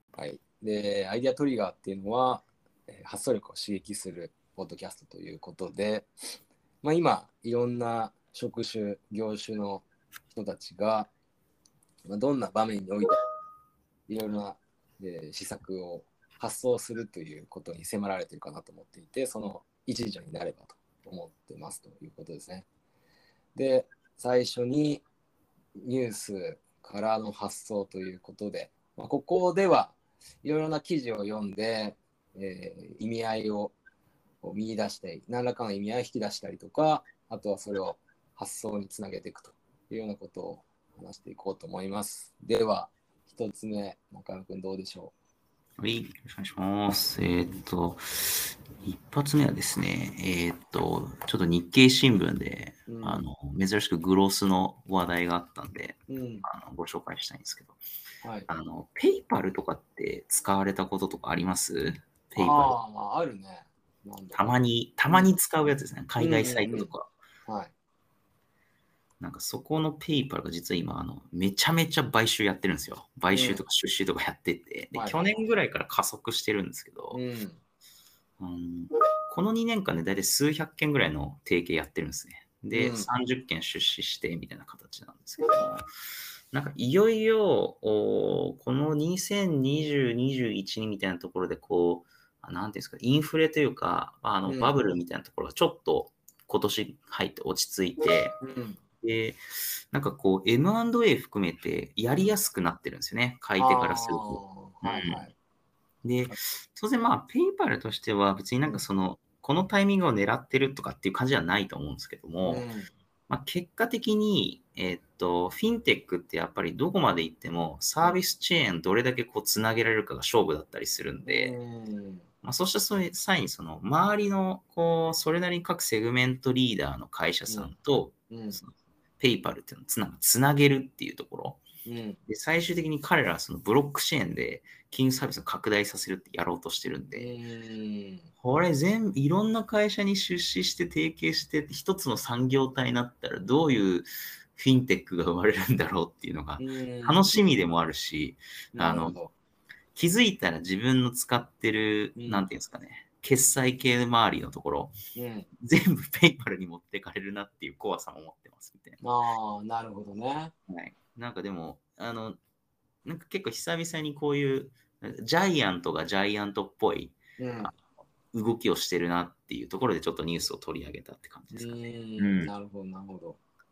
はい。で、アイデアトリガーっていうのは、えー発想力を刺激するポッドキャストということで、まあ、今、いろんな職種、業種の人たちが、まあ、どんな場面において、いろいろな、えー施策を発想するということに迫られてるかなと思っていて、その一助になればと思ってますということですね。で、最初にニュースからの発想ということで、まあ、ここではいろいろな記事を読んで、えー意味合いをこう見出して何らかの意味合いを引き出したりとかあとはそれを発想につなげていくというようなことを話していこうと思いますでは一つ目中山君どうでしょはい、よろしくお願いします。えーっと、一発目はですね、えーっと、ちょっと日経新聞で、う、うん、あの、珍しくグロスの話題があったんで、うんあのご紹介したいんですけど、はいあの、ペイパルとかって使われたこととかありますペあイパー、まああるねなんル。だたまに、たまに使うやつですね。海外サイトとか。はいなんかそこのペイパルが実は今あのめちゃめちゃ買収やってるんですよ。買収とか出資とかやってて、うんはでい去年ぐらいから加速してるんですけど、うんうんこの2年間で大体数百件ぐらいの提携やってるんですね。で、うん30件出資してみたいな形なんですけども、なんかいよいよ、おーこの2020、21みたいなところで、こう、あなんていうんですか、インフレというか、あうのんバブルみたいなところがちょっと今年入って落ち着いて、うんで、なんかこう、M&A 含めてやりやすくなってるんですよね、買い手からすると。あーはいはいで、当然まあ、ペイパルとしては別になんかその、このタイミングを狙ってるとかっていう感じはないと思うんですけども、まあ、結果的に、えーっと、フィンテックってやっぱりどこまで行ってもサービスチェーンどれだけこうつなげられるかが勝負だったりするんで、うんまあ、そうしたそういう際にその周りのこうそれなりに各セグメントリーダーの会社さんとうんペイパルっていうのをつなつなげるっていうところうんで最終的に彼らはそのブロックチェーンで金融サービスを拡大させるってやろうとしてるんで、うんこれ全部いろんな会社に出資して提携して一つの産業体になったらどういうフィンテックが生まれるんだろうっていうのがうん楽しみでもあるしなあのるほど気づいたら自分の使ってるうんなんていうんですかね決済系周りのところうん全部ペイパルに持ってかれるなっていう怖さも持ってますみたいああ、なるほどね。な、はい、なんかでもあのなんか結構久々にこういうジャイアントがジャイアントっぽいうん。動きをしてるなっていうところでちょっとニュースを取り上げたって感じですかね。うんなるほど、なるほど。